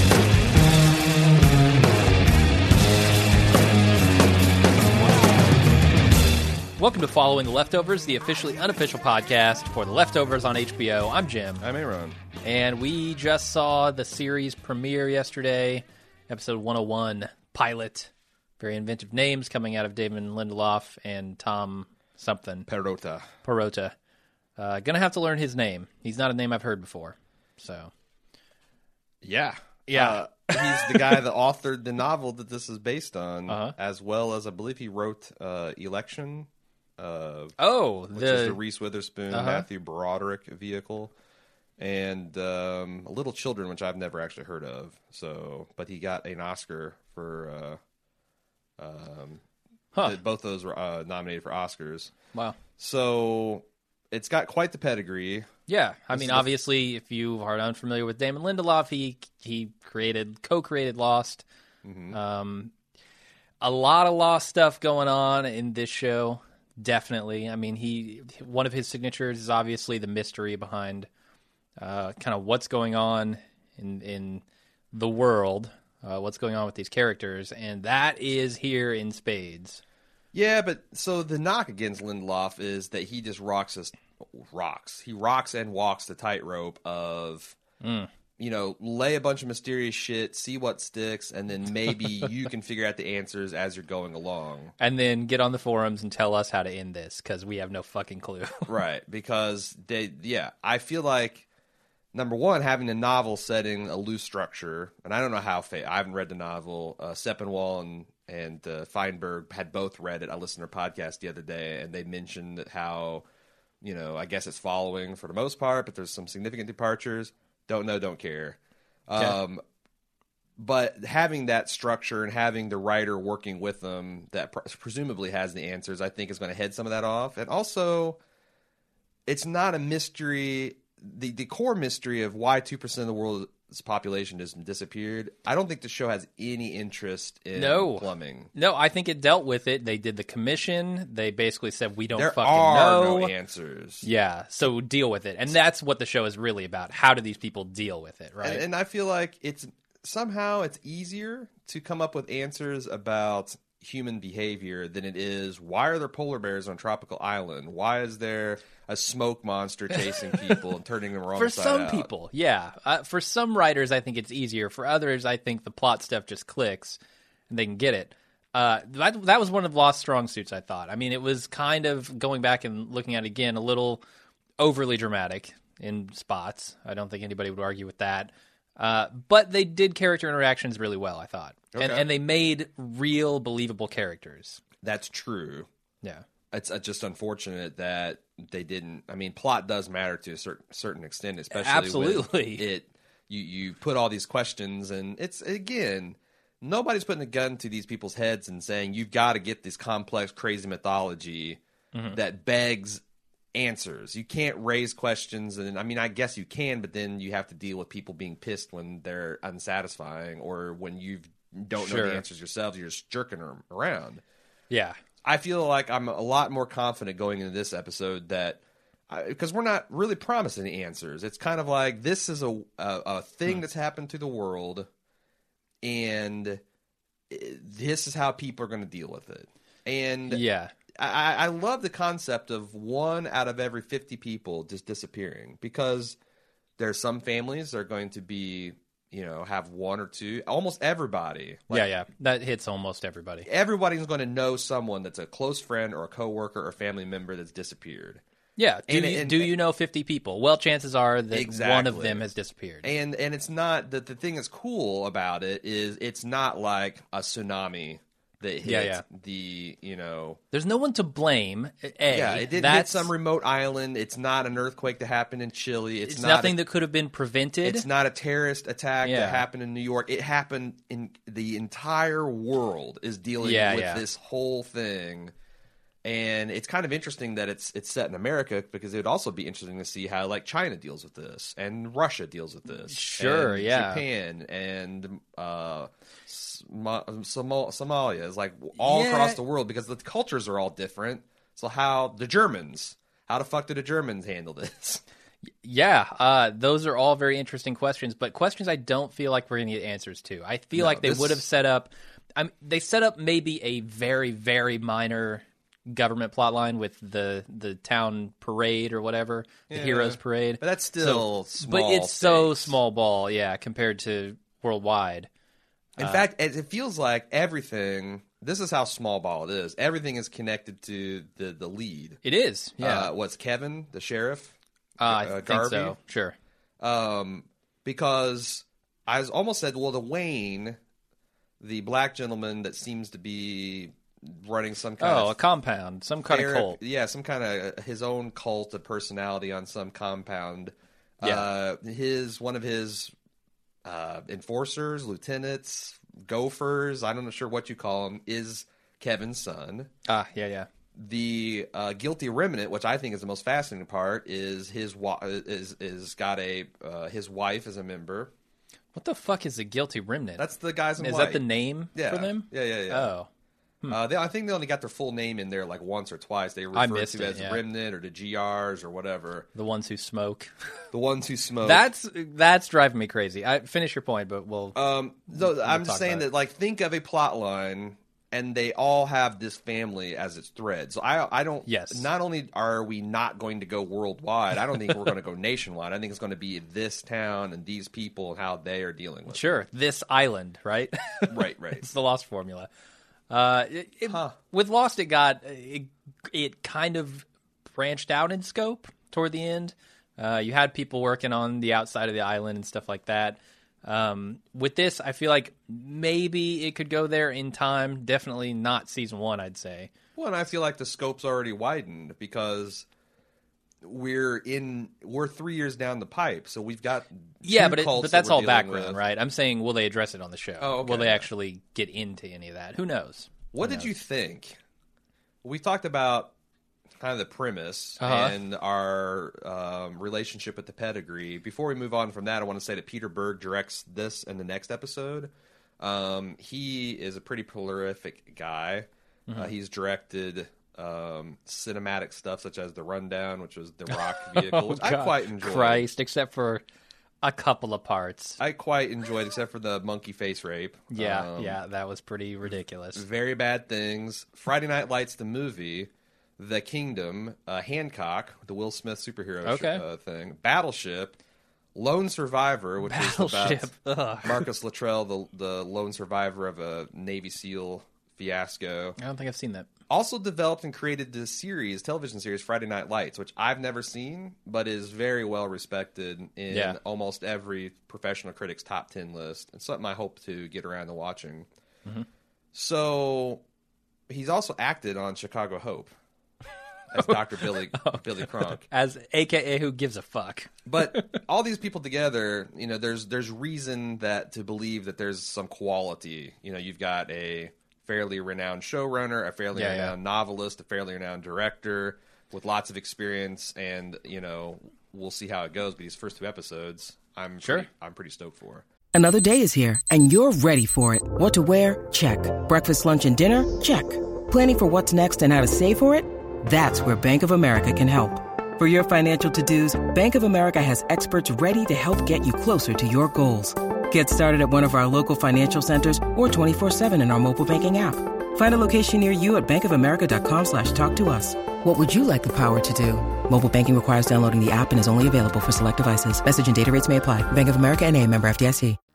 Welcome to Following the Leftovers, the officially unofficial podcast for The Leftovers on HBO. I'm Jim, I'm Aaron. and we just saw the series premiere yesterday, episode 101, Pilot. Very inventive names coming out of David Lindelof and Tom something, Perota. Perota. Uh, gonna have to learn his name. He's not a name I've heard before. So, Yeah. Yeah. Uh, he's the guy that authored the novel that this is based on, Uh-huh. as well as I believe he wrote uh, Election, uh, oh, which is the the, Reese Witherspoon, Uh-huh. Matthew Broderick vehicle, and um, Little Children, which I've never actually heard of. So, but he got an Oscar for. Uh, um, Huh. th- both those were uh, nominated for Oscars. wow, So it's got quite the pedigree. yeah. I mean, obviously, if you are unfamiliar with Damon Lindelof, he he created co-created Lost. Um, a lot of lost stuff going on in this show. Definitely. I mean, he one of his signatures is obviously the mystery behind uh, kind of what's going on in in the world, uh, what's going on with these characters, and that is here in spades. Yeah, but so the knock against Lindelof is that he just rocks us rocks. He rocks and walks the tightrope of you know, lay a bunch of mysterious shit, see what sticks, and then maybe you can figure out the answers as you're going along. And then get on the forums and tell us how to end this because we have no fucking clue. Right, because they yeah, I feel like number one, having a novel setting a loose structure, and I don't know how fa- I haven't read the novel. Uh, Seppenwall and and uh, Feinberg had both read it. I listened to their podcast the other day, and they mentioned how you know I guess it's following for the most part, but there's some significant departures. Don't know, don't care. Um, But having that structure and having the writer working with them that pr- presumably has the answers, I think is going to head some of that off. And also, it's not a mystery. The the core mystery of why two percent of the world's population has disappeared. I don't think the show has any interest in No. plumbing. no, I think it dealt with it. They did the commission. They basically said, we don't There fucking are know. no answers. Yeah, so deal with it. And that's what the show is really about. How do these people deal with it, right? And, and I feel like it's somehow it's easier to come up with answers about human behavior than it is why are there polar bears on a tropical island? Why is there a smoke monster chasing people and turning them wrong for side some out? people, yeah. Uh, for some writers, I think it's easier. For others, I think the plot stuff just clicks and they can get it. Uh, that, that was one of Lost strong suits, I thought. I mean, it was kind of going back and looking at it again, a little overly dramatic in spots. I don't think anybody would argue with that. Uh, but they did character interactions really well, I thought. And, Okay. and they made real believable characters. That's true. Yeah. it's uh, just unfortunate that they didn't. I mean, plot does matter to a certain certain extent, especially when Absolutely. it you you put all these questions, and it's again nobody's putting a gun to these people's heads and saying you've got to get this complex, crazy mythology Mm-hmm. that begs answers. You can't raise questions, and I mean, I guess you can, but then you have to deal with people being pissed when they're unsatisfying or when you don't know Sure. the answers yourselves. You're just jerking them around. Yeah. I feel like I'm a lot more confident going into this episode that because we're not really promising answers. It's kind of like this is a a, a thing that's happened to the world, and i- this is how people are going to deal with it. And Yeah. I, I I love the concept of one out of every 50 people just disappearing because there's some families that are going to be, you know, have one or two, almost everybody. Like, yeah, yeah. That hits almost everybody. everybody's going to know someone that's a close friend or a coworker or family member that's disappeared. Yeah. Do, And- you, and- do you know 50 people? Well, chances are that one of Exactly. them has disappeared. And and it's not that the thing that's cool about it is it's not like a tsunami that hit Yeah, yeah. the you know There's no one to blame. A, yeah it didn't hit that's, some remote island. It's not an earthquake that happened in Chile. It's, It's not nothing a, that could have been prevented. It's not a terrorist attack Yeah. that happened in New York. It happened in the entire world is dealing Yeah, with yeah. this whole thing. And it's kind of interesting that it's it's set in America because it would also be interesting to see how like China deals with this and Russia deals with this. Sure, and yeah. Japan and uh, Somo- Somo- Somalia is like all Yeah. across the world because the cultures are all different. So how the Germans? How the fuck did the Germans handle this? Yeah, uh, those are all very interesting questions, but questions I don't feel like we're going to get answers to. I feel like they this- would have set up. I'm, they set up maybe a very very minor government plot line with the the town parade or whatever the heroes parade But that's still small. but it's so stakes. small ball yeah compared to worldwide In Uh, fact, it it feels like everything. This is how small ball it is. Everything is connected to the the lead. it is yeah Uh, what's Kevin, the sheriff? uh, i uh, think Garvey? so sure Um, because I was almost said, well, the Wayne, the black gentleman that seems to be running some kind oh a of compound some kind therap- of cult Yeah, some kind of his own cult of personality on some compound. Yeah. Uh, his one of his uh, enforcers, lieutenants, gophers. I'm not sure what you call him. Is Kevin's son ah yeah yeah the uh, guilty remnant, which I think is the most fascinating part, is his wa- is is got a uh, his wife is a member. what the fuck is the guilty remnant That's the guys in is white. that the name yeah. for them Yeah, yeah, yeah. oh Uh, they, I think they only got their full name in there like once or twice. They I referred to missed it it, as yeah. remnant or the GRs or whatever. the ones who smoke The ones who smoke. That's that's driving me crazy. I finish your point, but we'll um. So I'm just talk saying about it. that like think of a plot line, and they all have this family as its thread. So I I don't. Yes. Not only are we not going to go worldwide, I don't think we're going to go nationwide. I think it's going to be this town and these people and how they are dealing with. sure this island, right? it. Right. Right. it's the Lost formula. Uh, it, it- Huh. With Lost, it got it, it kind of branched out in scope toward the end. Uh, you had people working on the outside of the island and stuff like that. Um, with this, I feel like maybe it could go there in time. Definitely not season one, I'd say. Well, and I feel like the scope's already widened because we're in we're three years down the pipe, so we've got Yeah, two but it, cults but that that's we're all dealing background, with. right? I'm saying, will they address it on the show? Oh, okay, will they yeah. actually get into any of that? Who knows? What did you think? We talked about kind of the premise Uh-huh. and our um, relationship with the pedigree. Before we move on from that, I want to say that Peter Berg directs this and the next episode. Um, he is a pretty prolific guy. Mm-hmm. Uh, he's directed um, cinematic stuff such as The Rundown, which was the rock vehicle, which I Oh, God, quite enjoyed. Christ, except for a couple of parts. I quite enjoyed, except for the monkey face rape. Yeah, Um, Mm. yeah, that was pretty ridiculous. Very Bad Things, Friday Night Lights, the movie, The Kingdom, uh, Hancock, the Will Smith superhero sh- Okay. uh, thing, Battleship, Lone Survivor, which Battleship. is Ugh. about Marcus Luttrell, the, the lone survivor of a Navy SEAL fiasco. I don't think I've seen that. Also developed and created the series, television series, Friday Night Lights, which I've never seen, but is very well respected in Yeah. almost every professional critic's top 10 list. And something I hope to get around to watching. So he's also acted on Chicago Hope as Dr. Billy Billy Cronk. As AKA, who gives a fuck? But all these people together, you know, there's there's reason that to believe that there's some quality. You know, you've got a fairly renowned showrunner, a fairly Yeah, yeah. renowned novelist, a fairly renowned director with lots of experience, and you know, we'll see how it goes. But these first two episodes, I'm Sure. pretty- I'm pretty stoked for. Another day is here, and you're ready for it. What to wear? Check. Breakfast, lunch, and dinner? Check. Planning for what's next and how to save for it? That's where Bank of America can help. For your financial to dos, Bank of America has experts ready to help get you closer to your goals. Get started at one of our local financial centers or 24-7 in our mobile banking app. Find a location near you at bankofamerica.com slash talk to us. What would you like the power to do? Mobile banking requires downloading the app and is only available for select devices. Message and data rates may apply. Bank of America and a member FDIC.